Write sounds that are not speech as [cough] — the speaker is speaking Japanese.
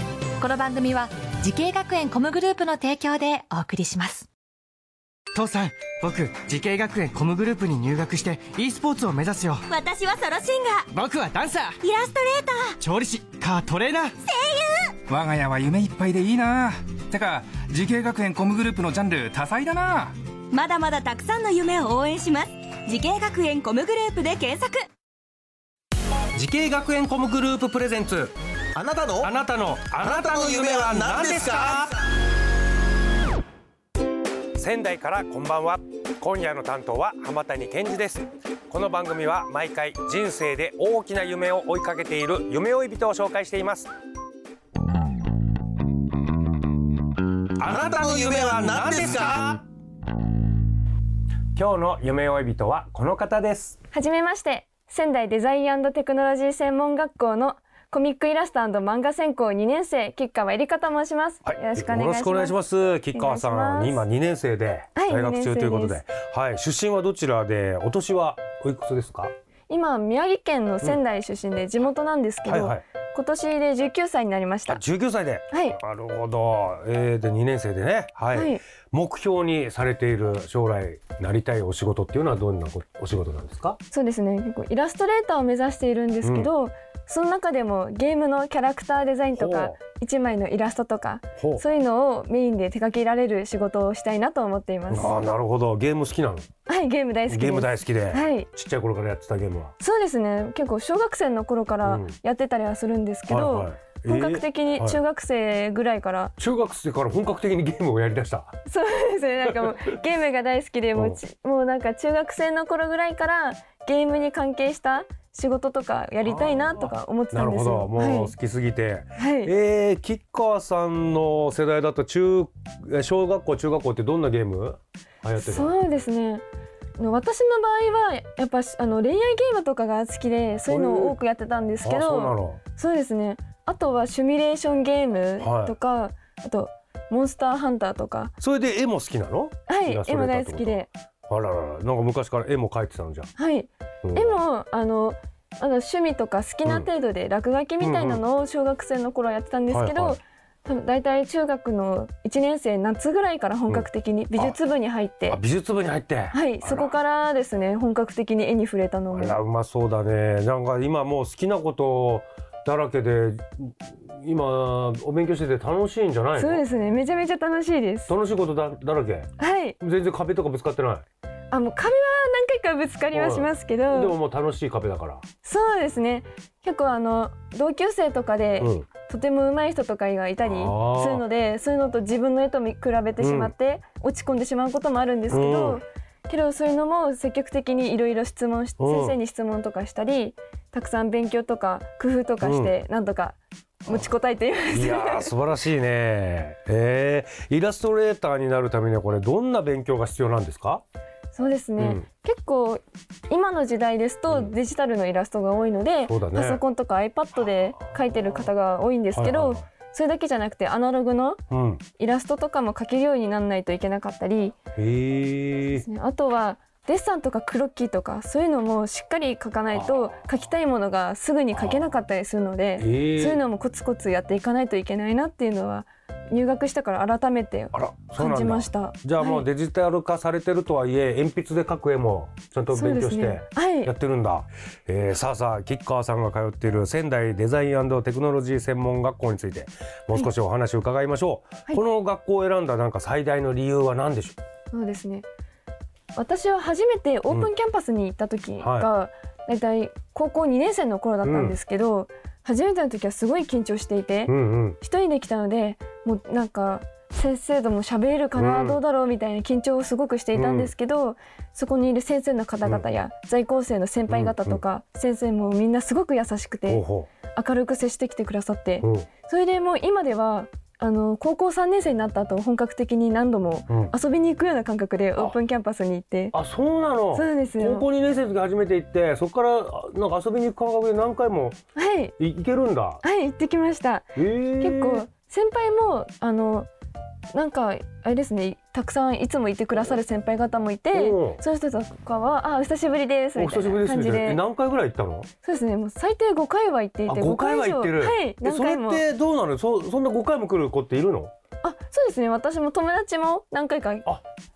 この番組は時系学園コムグループの提供でお送りします父さん僕時系学園コムグループに入学して e スポーツを目指すよ私はソロシンガ僕はダンサーイラストレーター調理師カートレーナー我が家は夢いっぱいでいいなてか時系学園コムグループのジャンル多彩だなーまだまだたくさんの夢を応援します時系学園コムグループで検索時系学園コムグループプレゼンツあなたのあなたのあなたの夢は何ですか仙台からこんばんは今夜の担当は浜谷健二ですこの番組は毎回人生で大きな夢を追いかけている夢追い人を紹介していますあなたの夢は何ですか今日の夢追い人はこの方ですはじめまして仙台デザインテクノロジー専門学校のコミックイラスト漫画専攻2年生吉川えりかと申します、よろしくお願いしますます。吉川お願さん、いし今ます2年生ではい大学中ということで、二はい年、出身はどちらで、お年はおいくつですか。今宮城県の仙台出身で地元なんですけど、はいはい。今年で19歳になりましあ、た19歳で。はいなるほど。えー、で2年生でね、はい、はい目標にされている将来なりたいお仕事っていうのはどんなこお仕事なんですか。そうですね結構イラストレーターを目指しているんですけど、その中でもゲームのキャラクターデザインとかほ一枚のイラストとかほう。そういうのをメインで手掛けられる仕事をしたいなと思っていますあー、なるほど。ゲーム好きなの。はいゲーム大好きですゲーム大好きで、はいちっちゃい頃からやってたゲームは。そうですね結構小学生の頃からうんやってたりはするんですけど、はいはいえー本格的に中学生ぐらいから、 [laughs] 中学生から本格的にゲームをやりだした。そうですねなんかもうゲームが大好きでもうんうちもうなんか中学生の頃ぐらいからゲームに関係した仕事とかやりたいなとか思ってなたるんでほすど。よ。もう好きすぎて、はい、はいえー、吉川さんの世代だと中えー小学校中学校ってどんなゲーム流行ってるのそうですねあの私の場合はやっぱしあの恋愛ゲームとかが好きでそういうのを多くやってたんですけあどそうなのそうですねあとはシミュレーションゲームとか、あとモンスターハンターとかそれで絵も好きなのはいイラスト絵レもーターって大こ好ときであらららなんか昔から絵も描いてたのじゃん、はいうん絵もあのあの趣味とか好きな程度で落書きみたいなのを小学生の頃はやってたんですけはいはどい多分大体中学の1年生夏ぐらいから本格的に美術部に入って、あ美術部に入ってははいそこからですね本格的に絵に触れたのあもらうまそうだねなんか今もう好きなことだらけで今お勉強してて楽しいんじゃないのそうですねめちゃめちゃ楽しいです楽しいことだだらけはい全然壁とかぶつかってない、あもう壁は何回かぶつかりはしますけでもどもう楽しい壁だから、そうですね結構あの同級生とかで、うん、とても上手い人とかがいたりあすーるのでそういうのと自分の絵と見比べてしまって、落ち込んでしまうこともあるんですけうど、んけどそういうのも積極的にいろいろ質問し、うん先生に質問とかしたりたくさん勉強とか工夫とかして、なんとか持ちこたえています。いやー素晴らしいね。えー、イラストレーターになるためにはこれどんな勉強が必要なんですか？そうですね、うん結構今の時代ですうとんデジタルのイラストが多いので、そうだねパソコンとか iPad で描いてる方が多いんですけど、はいはいはいそれだけじゃなくてアナログのうん。イラストとかも描けるようにならないといけなかったりへえです。ねあとはデッサンとかクロッキーとかそういうのもしっかり描かないと描きたいものがすぐに描けなかったりするのでえそうー、いうのもコツコツやっていかないといけないなっていうのは入学したから改めてあらそう感なじんだまし。た。じゃあもうデジタル化されてるとはいえ、鉛筆で描く絵もちゃんとそう勉で強すしてね。は [laughs] いやってるんだ、えーさあさあ吉川さんが通っている仙台デザインテクノロジー専門学校についてもう少しお話を伺いましょう、はいこの学校を選んだなんか最大の理由は何でしょそうですね私は初めてオープンキャンパスに行った時が大体高校2年生の頃だったんですけど初めての時はすごい緊張していてう、うんうん、一人で来たのでもうなんか先生とも喋れるかな、うんどうだろうみたいな緊張をすごくしていたんですけど、そこにいる先生の方々や在校生の先輩方とか、先生もみんなすごく優しくほうてほ明るく接してきてくださって、う、うんそれでもう今ではあの高校3年生になった後本格的に何度もうん、遊びに行くような感覚でオープンキャンパスに行ってあそうなのそうなんです高よ校。2年生の時初めて行ってそこからあなんか遊びに行く感覚で何回もはいい行けるんだ。はい行ってきましたえー結構先輩もあのなんかあれですねたくさんいつもいてくださる先輩方もいておうそういう人とかは「あお久しぶりです」おみた久いしぶりですな感みじたいなえで何回ぐらい行ったのそうですねもう最低5回は行っていあて5回は行ってる5回以上えはい何それ回もってどうなのそそんな5回も来る子っているのあそうですね私も友達も何回かあじ